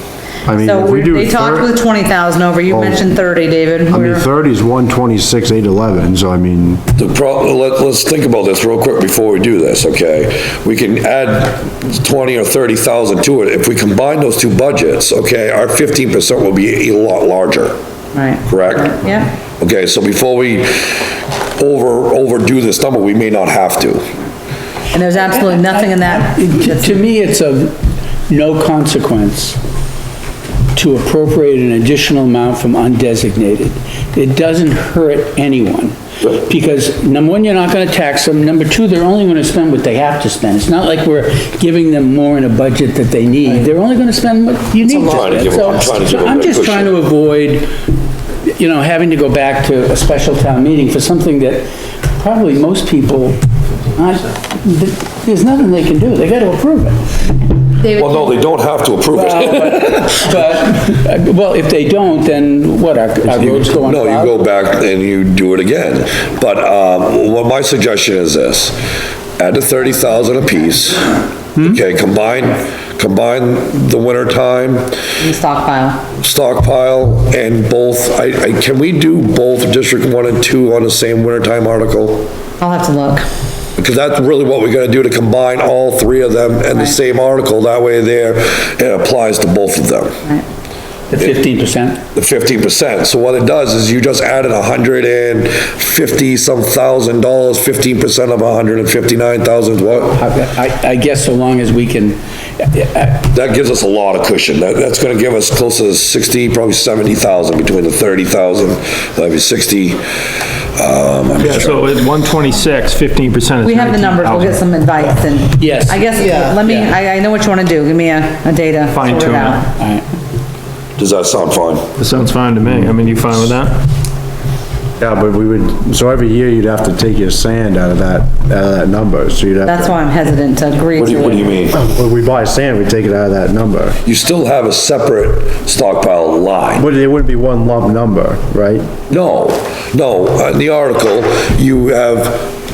I mean, So if we we- do they talked thir- Oh. with twenty thousand over, you mentioned thirty, David. I mean, We're- thirty's one twenty-six, eight eleven, so I mean, The problem, let, let's think about this real quick before we do this, okay? We can add twenty or thirty thousand to it. If we combine those two budgets, okay, our fifteen percent will be a lot larger, Right. correct? Yep. Okay, so before we over, overdo this number, we may not have to. And there's absolutely nothing in that. To to me, it's of no consequence to appropriate an additional amount from undesignated. It doesn't hurt anyone, because, number one, you're not gonna tax them, number two, they're only gonna spend what they have to spend. It's not like we're giving them more in a budget that they need, they're only gonna spend what you need to lot. spend. I'm trying to So- give them- I'm trying to give so them I'm that just cushion. trying to avoid, you know, having to go back to a special town meeting for something that probably most people aren't, th- there's nothing they can do, they gotta approve it. David, Well, no, they don't have to approve it. But, uh, well, if they don't, then what, our our roads go on No, you cloud? go back and you do it again. But, um, what my suggestion is this, add the thirty thousand apiece. Okay, combine, combine the winter time, you stockpile. stockpile and both, I, I, can we do both District One and Two on the same wintertime article? I'll have to look. Because that's really what we're gonna do, to combine all three of them in the same article, that way there, it applies to both of them, Right. The fifteen percent? the fifteen percent. So what it does is you just added a hundred and fifty some thousand dollars, fifteen percent of a hundred and fifty-nine thousand, what? I, I guess so long as we can, That gives us a lot of cushion, that, that's gonna give us close to sixty, probably seventy thousand, between the thirty thousand, that'd be sixty, um, I'm Yeah, so at 126, 15% is We have the numbers, we'll get 19,000. some advice and. Yes. I guess, Yeah. let me, Yeah. I, I know what you wanna do, give me a, a data. sort Fine tune it. out. all right. Does that sound fine? That sounds fine to me. I mean, you fine with that? yeah, but we would, so every year you'd have to take your sand out of that, out of that number, so you'd have. That's why I'm hesitant to agree What do you, what do to you it. mean? When we buy sand, we take it out of that number, You still have a separate stockpile line. but it wouldn't be one lump number, right? No, no, in the article, you have